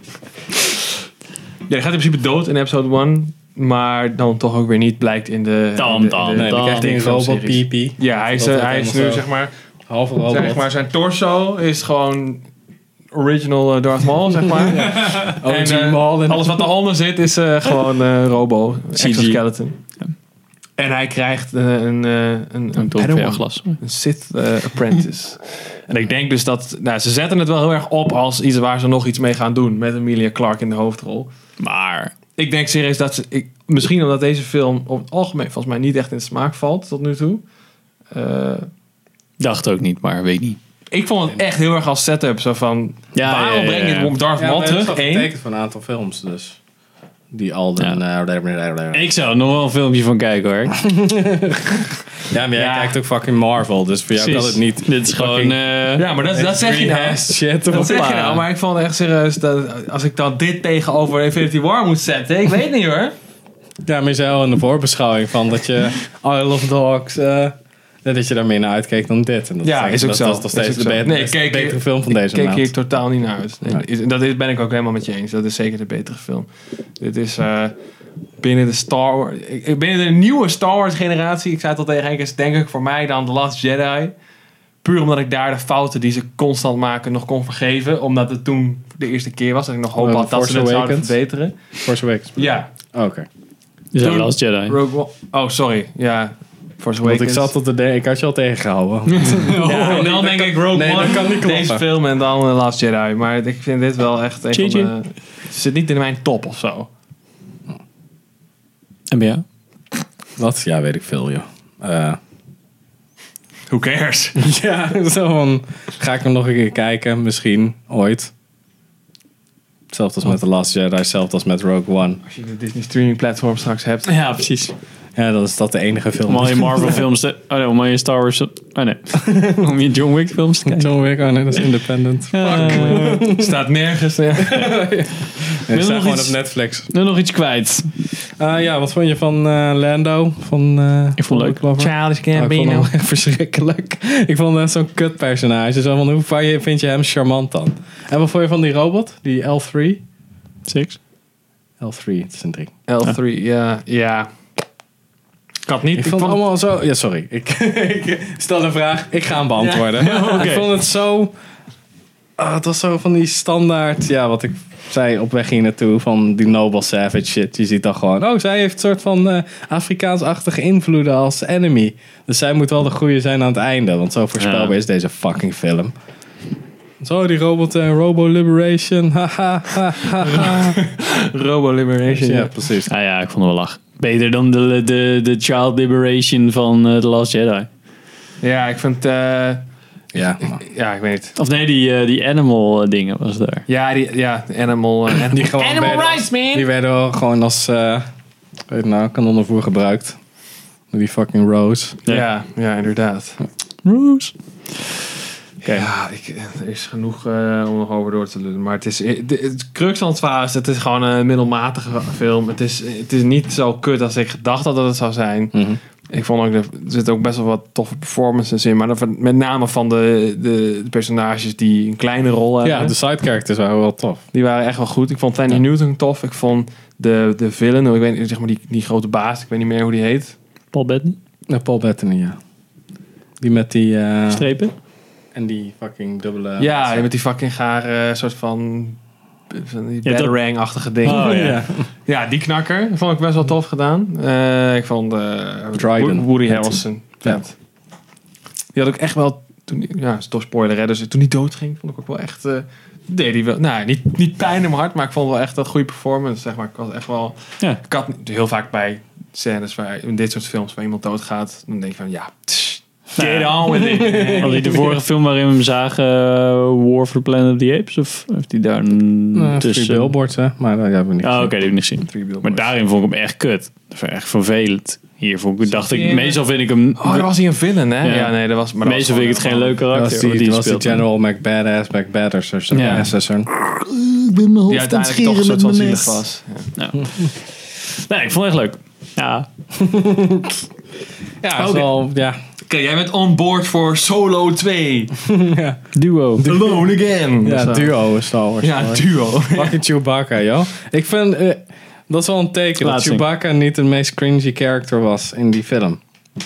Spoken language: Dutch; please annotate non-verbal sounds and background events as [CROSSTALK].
die gaat in principe dood in episode 1. Maar dan toch ook weer niet, blijkt in de... in Dan, de- in dan, de- dan. Nee, dan krijgt hij een die robot filmseries. PP. Ja, hij is, Dat eh, wordt hij is helemaal nu zo. zeg maar... Half robot. Zeg maar, zijn torso is gewoon original eh, Darth Maul, zeg [LAUGHS] maar. Oh, En, eh, alles wat daaronder zit is eh, gewoon eh, Robo, exoskeleton. En hij krijgt eh, een, eh, een, een, Padawan, glas. een Sith eh, apprentice. [LAUGHS] en ik denk dus dat... Nou, ze zetten het wel heel erg op als iets waar ze nog iets mee gaan doen. Met Emilia Clarke in de hoofdrol. Maar Ik denk serieus dat ze... Ik, misschien omdat deze film op het algemeen volgens mij niet echt in de smaak valt tot nu toe. Eh, dacht ook niet, maar weet niet. ik vond het echt heel erg als setup. Zo van, Ja, waarom ja, ja, breng je ja. het op Darth Maul terug? Eén. van een aantal films dus. Die Alden... eh, Ik zou er nog wel een filmpje van kijken hoor. ja, maar jij Ja. kijkt ook fucking Marvel, dus voor jou kan het niet. Dit is gewoon. fucking- eh, Ja, maar dat, dat zeg je nou. Rehashed shit. Dat of- zeg je Hoppa. nou, maar ik vond echt serieus dat als ik dan dit tegenover Infinity War moet zetten, ik weet niet hoor. Ja, maar je zei al in de voorbeschouwing van [LAUGHS] dat je I Love Dogs... eh, dat je daar meer naar uitkeek dan dit. En dat Ja, is ook dat, zo. Dat is nog Is steeds ook de zo. betere, Nee, kijk, betere ik- film van Ik deze keek maand. hier totaal niet naar uit. Nee, is- Dat is, ben ik ook helemaal met je eens. Dat is zeker de betere film. Dit is eh, binnen de Star Wars... ik- ik- Binnen de nieuwe Star Wars generatie, ik zei het al tegen Henk, is denk ik voor mij dan The Last Jedi. Puur omdat ik daar de fouten die ze constant maken nog kon vergeven. Omdat het toen de eerste keer was. Dat ik nog hoop Oh, had dat Force ze het zouden Awakens. verbeteren. Force Awakens. Ja, Oké. is dat Toen- Last Jedi. Rogue One. Oh, sorry. Ja, Force Want Awakens. ik zat tot de... Ik had je al tegengehouden. [LAUGHS] Ja, en dan denk ik Rogue nee, Oh, dat One, kan niet kloppen. deze film en dan eh, Last Jedi. Maar ik vind dit wel echt een van Gigi. de... Zit niet in mijn top of zo. MBA. Wat? Ja, weet ik veel, joh. Eh, Who cares? [LAUGHS] ja, zo van... Ga ik hem nog een keer kijken? Misschien. Ooit. Hetzelfde Oh. als met The Last Jedi. Hetzelfde als met Rogue One. Als je de Disney streaming platform straks hebt. Ja, precies. Ja, dan is dat de enige film. [LAUGHS] Om al je Marvel films te... Oh nee, om al je Star Wars... Oh nee. [LAUGHS] om je John Wick films te kijken. John Wick, oh nee, dat is independent. Staat nergens. [LAUGHS] Ja. Ik nog sta gewoon iets- op Netflix. Nu nog iets kwijt. Eh, ja, wat vond je van eh, Lando? Van, eh, Ik vond het leuk. Glover? Childish Oh, ik vond Gambino. hem [LAUGHS] echt verschrikkelijk. Ik vond hem zo'n kut personage. Zo van, hoe vaak je- vind je hem charmant dan? En wat vond je van die robot? Die L3? Six. L3, het is een drie. L3, ja. ja. Ik had niet... Ik vond het allemaal zo. Ja, sorry. [LAUGHS] Ik, ik stel de vraag, ik ga hem beantwoorden. [LAUGHS] Ik vond het zo. ah, het was zo van die standaard. Ja, wat ik zei op weg hier naartoe. Van die Noble Savage shit. Je ziet dan gewoon. Oh, zij heeft een soort van eh, Afrikaans-achtige invloeden als enemy. Dus zij moet wel de goede zijn aan het einde. Want zo voorspelbaar Ja. is deze fucking film. Zo, die robot en Robo Liberation. [LAUGHS] Haha. ha, ha, ha. Robo Liberation. ja, precies. Ah ja, ik vond het wel lach. Beter dan de, de, de Child Liberation van eh, The Last Jedi. Ja, ik vind... eh, Ja. ja, ik weet niet. Of nee, die, eh, die animal eh, dingen was daar. Ja, die, ja Animal... eh, Die gewoon animal werden- Rights, man! Die werden wel gewoon als eh weet je nou, kanonnenvoer gebruikt. Door Die fucking Rose. Ja, ja, inderdaad. Roos. Ja, ik, er is genoeg eh, om nog over door te doen. Maar het is. Het, het crux van het verhaal is: het is gewoon een middelmatige film. Het is, het is niet zo kut als ik gedacht had dat het zou zijn. Mhm. Ik vond ook, de- er zitten ook best wel wat toffe performances in. Maar dan van- met name van de, de, de personages die een kleine rol hebben. Dus Ja, de side characters waren wel tof. Die waren echt wel goed. Ik vond Fanny Ja. Newton tof. Ik vond de, de villain, ik weet niet, zeg maar die, die grote baas, ik weet niet meer hoe die heet. Paul Bettany. Paul Bettany, ja. Die met die... eh, Strepen? en die fucking dubbele... eh, ja, met die fucking gare eh, soort van... van die Ja, dat- Batarang-achtige ding. Oh, ja. Ja, die knakker vond ik best wel tof gedaan. Eh, ik vond eh, Dryden. Wo- Woody Ja, Harrelson. die. vet. Die had ik echt wel... Toen, die- ja, is toch spoiler, hè? Dus toen hij doodging, vond ik ook wel echt... eh, deed hij wel... Nou, niet, niet pijn in mijn hart, maar ik vond wel echt dat goede performance, zeg maar. Ik was echt wel... Ja. Ik had heel vaak bij scènes waar... In dit soort films waar iemand doodgaat, dan denk ik van... Ja, tss, get on with it. Had hij de vorige film waarin we hem zagen, eh, War for the Planet of the Apes? Of heeft hij daar een Uh, tussen? billboards, hè. Maar dat hebben we niet Oh, oké, gezien. die heb ik niet gezien. Three Billboards. Maar daarin vond ik hem echt kut. Dat was echt vervelend. Hier vond ik, dacht ik, Ja. meestal vind ik hem... Oh, daar was hij een villain, hè? Ja. Ja, nee, dat was... Maar dat meestal was vind ik het geen gewoon- leuk Dat karakter. was die, wat die dat was die speelt. General McBadass, McBadass of zo. Ja. Ik ben mijn Die uiteindelijk toch een soort van zielig was. Ja. Nee, ik vond het echt leuk. Ja, Ja, Ja, zo- wel, ja. Oké, jij bent on board voor Solo 2. duo. Alone again. ja Zo. duo is Star Wars. Ja, duo. [LAUGHS] Fucking Chewbacca, joh. Ik vind, eh, dat is wel een teken dat Plaatsing. Chewbacca niet het meest cringy character was in die film.